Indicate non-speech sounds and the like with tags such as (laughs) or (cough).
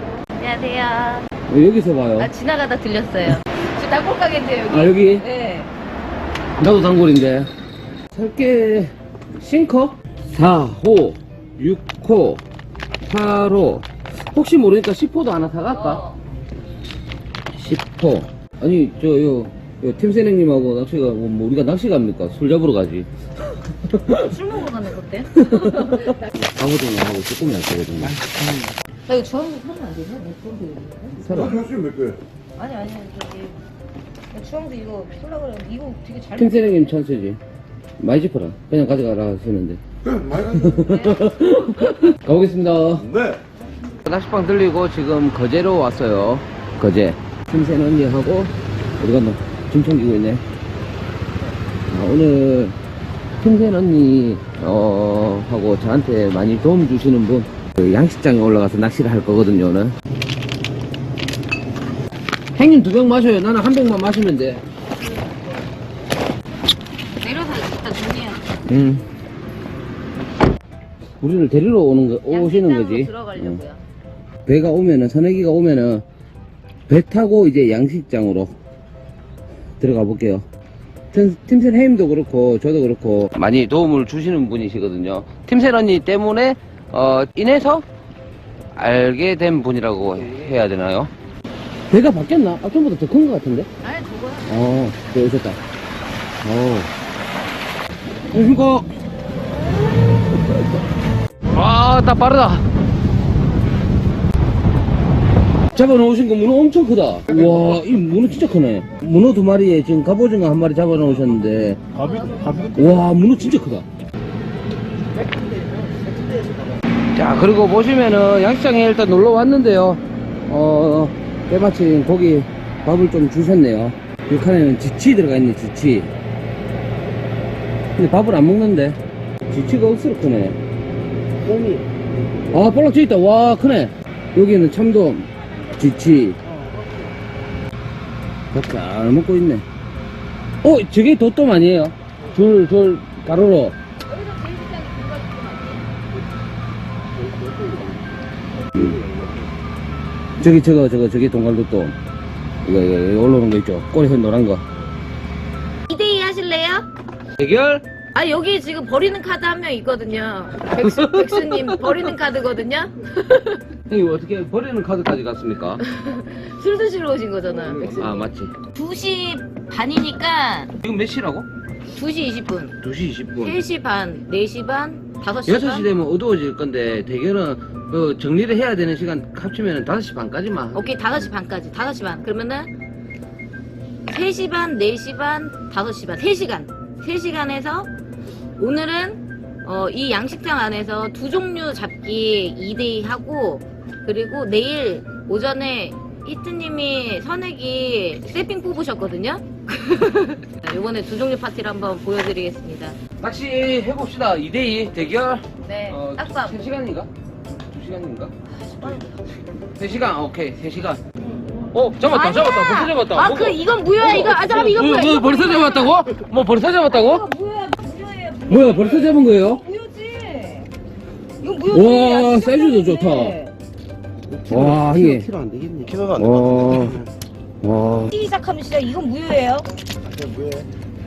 안녕하세요. 어, 여기서 봐요. 아, 지나가다 들렸어요. 저 단골 가게인데 여기. 아, 여기? 네. 나도 단골인데. 설계 싱커? 4호, 6호, 8호. 혹시 모르니까 10호도 하나 사갈까? 어. 10호. 아니, 저, 요, 요 팀세령님하고 낚시가, 뭐, 뭐 우리가 낚시 갑니까? 술 잡으러 가지. (laughs) 술 먹으러 가는 건데? 강호동하고 조금이 안 쓰거든요. 나 이거 주황색 사면 안 되나? 내 주황색 이거. 서로. 몇 개? 아니 아니 저기 나 주황색 이거 쏠라 그래. 이거 되게 잘. 팀세령님 찬스지. 많이 짚어라. 그냥 가져가라 하시는데. 그래, 많이 갔네. (laughs) 가보겠습니다. 네. 낚시방 들리고 지금 거제로 왔어요. 거제. 언니하고 어디 갔노? 짐 챙기고 있네. 아, 오늘 팀센 언니 어, 하고 저한테 많이 도움 주시는 분. 그 양식장에 올라가서 낚시를 할 거거든요, 오늘. 행님 두 병 마셔요. 나는 한 병만 마시면 돼. 내려서 일단 정리해. 응. 우리를 데리러 오는 거, 오시는 거지. 들어가려고요. 응. 배가 오면은, 선혜기가 오면은, 배 타고 이제 양식장으로 들어가 볼게요. 팀- 팀셀 해임도 그렇고, 저도 그렇고, 많이 도움을 주시는 분이시거든요. 팀셀 언니 때문에, 어, 인해서 알게 된 분이라고 해야 되나요? 배가 바뀌었나? 아, 좀보다 더 큰 것 같은데? 아니 저거야. 어, 네, 오셨다. 어. 안녕하십니까. 아, 딱 빠르다. 잡아놓으신 거 문어 엄청 크다. 와, 이 문어 진짜 크네. 문어 두 마리에 지금 갑오징어 한 마리 잡아놓으셨는데, 밥이, 밥이. 와, 문어 진짜 크다. 자, 그리고 보시면은 양식장에 일단 놀러 왔는데요. 어, 때마침 고기 밥을 좀 주셨네요. 이 칸에는 지치 들어가 있네, 지치. 근데 밥을 안 먹는데. 지치가 억수로 크네. 아, 볼락 져 있다. 와, 크네. 여기는 참돔, 지치. 잘 먹고 있네. 어, 저게 도톰 아니에요? 줄, 줄, 가로로. 저기 저거 저거 저기 동갈도또 이거 이거 이거 올라오는 거 있죠 꼬리에 노란 거 2대2 하실래요? 대결 아 여기 지금 버리는 카드 한 명 있거든요. 백수, (laughs) 백수님 버리는 카드거든요. 형님 어떻게 버리는 카드까지 갔습니까? (laughs) 술 드시러 오신 거잖아요. 백수님. 아 맞지 2시 반이니까 지금 몇 시라고? 2시 20분, 2시 20분 3시 반, 4시 반, 5시 6시 반. 되면 어두워질 건데 대결은 그 정리를 해야 되는 시간 합치면 5시 반까지만 오케이 5시 반까지 5시 반 그러면은 3시 반 4시 반 5시 반 3시간 3시간에서 오늘은 어, 이 양식장 안에서 두 종류 잡기 2대2 하고 그리고 내일 오전에 히트님이 선액이 세핑 뽑으셨거든요? (laughs) 이번에 두 종류 파티를 한번 보여드리겠습니다. 낚시 해봅시다. 2대2 대결? 네 어, 딱밤 3시간인가? 2시간인가? 3시간? 오케이 3시간. 어 잡았다 잡았다. 벌써 잡았다. 아 뭐, 그 이건 무효야? 이거 아 잠깐 이건 뭐, 뭐야? 뭐, 이거 벌써 잡았다고? 뭐 벌써 잡았다고? 뭐야 벌써 잡은 거예요? 무효지 이건 무효지 와 사이즈도 좋다 와 이게 키로 안 되겠니? 키로가 안 와. 되겠네. 와 시작하면 시작 이건 무효예요?